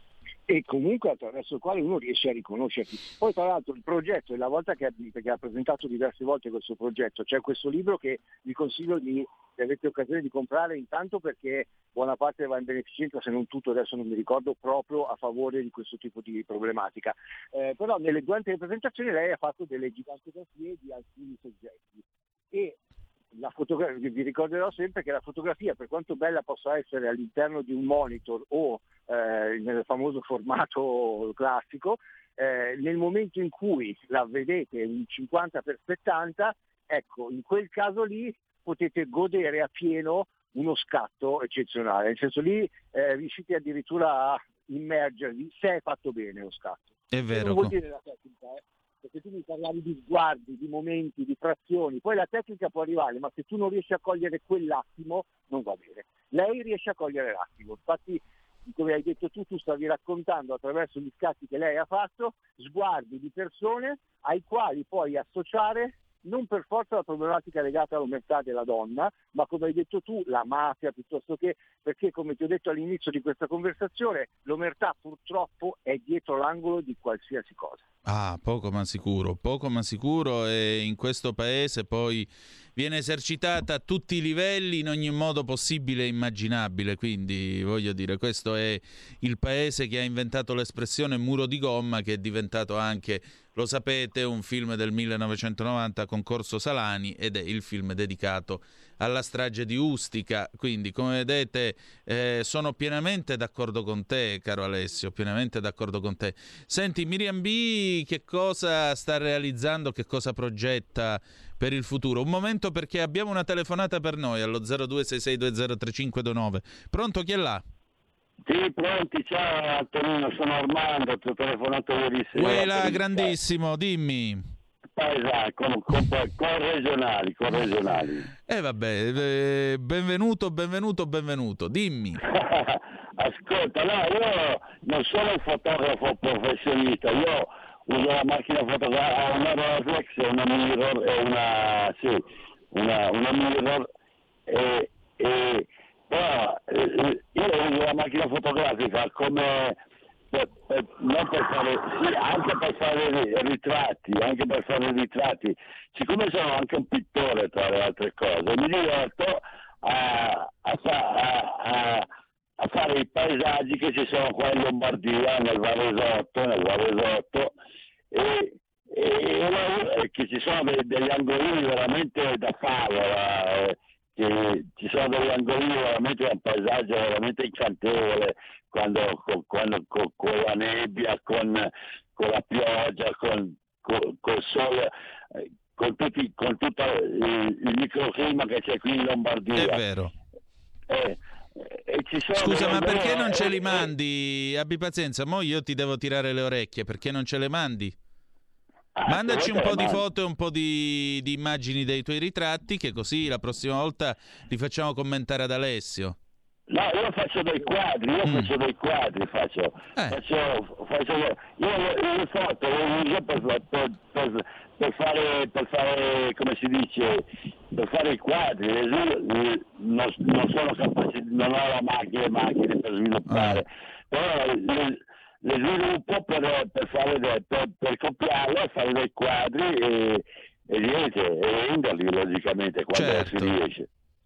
e comunque attraverso il quale uno riesce a riconoscerti. Poi tra l'altro il progetto, è la volta che ha, presentato diverse volte questo progetto, c'è questo libro che vi consiglio di, se avete occasione di comprare intanto perché buona parte va in beneficenza, se non tutto adesso non mi ricordo, proprio a favore di questo tipo di problematica. Eh, però nelle, durante le presentazioni lei ha fatto delle gigantografie di alcuni soggetti e la fotografia, vi ricorderò sempre che la fotografia, per quanto bella possa essere all'interno di un monitor o eh, nel famoso formato classico, eh, nel momento in cui la vedete in 50x70, ecco, in quel caso lì potete godere a pieno uno scatto eccezionale, nel senso lì eh, riuscite addirittura a immergervi se è fatto bene lo scatto. È vero. Non vuol dire la tecnica, eh, perché tu mi parlavi di sguardi, di momenti, di frazioni, poi la tecnica può arrivare, ma se tu non riesci a cogliere quell'attimo non va bene. Lei riesce a cogliere l'attimo, infatti come hai detto tu, tu stavi raccontando attraverso gli scatti che lei ha fatto, sguardi di persone ai quali puoi associare non per forza la problematica legata all'omertà della donna, ma come hai detto tu, la mafia piuttosto che, perché come ti ho detto all'inizio di questa conversazione, l'omertà purtroppo è dietro l'angolo di qualsiasi cosa. Ah, poco ma sicuro, poco ma sicuro e in questo paese poi viene esercitata a tutti i livelli in ogni modo possibile e immaginabile, quindi voglio dire, questo è il paese che ha inventato l'espressione muro di gomma che è diventato anche, lo sapete, un film del 1990 con Corso Salani ed è il film dedicato alla strage di Ustica, quindi come vedete eh, sono pienamente d'accordo con te, caro Alessio, pienamente d'accordo con te. Senti, Miriam B che cosa sta realizzando, che cosa progetta per il futuro? Un momento perché abbiamo una telefonata per noi allo 0266203529. Pronto, chi è là? Sì, pronti, ciao Antonino, sono Armando, ti ho telefonato ieri sera. Quella, grandissimo, dimmi. Esatto, con, con, con regionali, con regionali. Eh vabbè, eh, benvenuto, benvenuto, benvenuto, dimmi. Ascolta, no, io non sono un fotografo professionista, io uso la macchina fotografica, una Rollex e una mirror, e una, sì, una, una mirror e E, però eh, io uso la macchina fotografica come per- per- non per fare, sì, anche per fare ri- ritratti, anche per fare ritratti. Siccome sono anche un pittore tra le altre cose, mi diverto a, a- a- a fare i paesaggi che ci sono qua in Lombardia, nel Varesotto, nel Varesotto, e, e- e che ci sono degli angolini veramente da favola, eh, che ci sono degli angolini veramente da un paesaggio veramente incantevole, quando, con, quando- con- con la nebbia, con, con la pioggia, con, con- col sole, eh, con, tutti, con tutto il, il microclima che c'è qui in Lombardia. È vero. Eh, Scusa, ma perché non ce eh, li mandi? Abbi pazienza, mo io ti devo tirare le orecchie, perché non ce le mandi? Mandaci un po' di foto e un po' di, di immagini dei tuoi ritratti, che così la prossima volta li facciamo commentare ad Alessio. No, io faccio dei quadri, io Mm. faccio dei quadri, faccio, Eh. faccio, faccio io le, le foto le uso per, per- per- per fare, per fare, come si dice, per fare i quadri, non, non sono capace, non ho la macchina, le macchine per sviluppare, però le, le sviluppo per, per, fare de- per, per copiarle, fare dei quadri e, e niente, e venderli logicamente quando Certo. si riesce.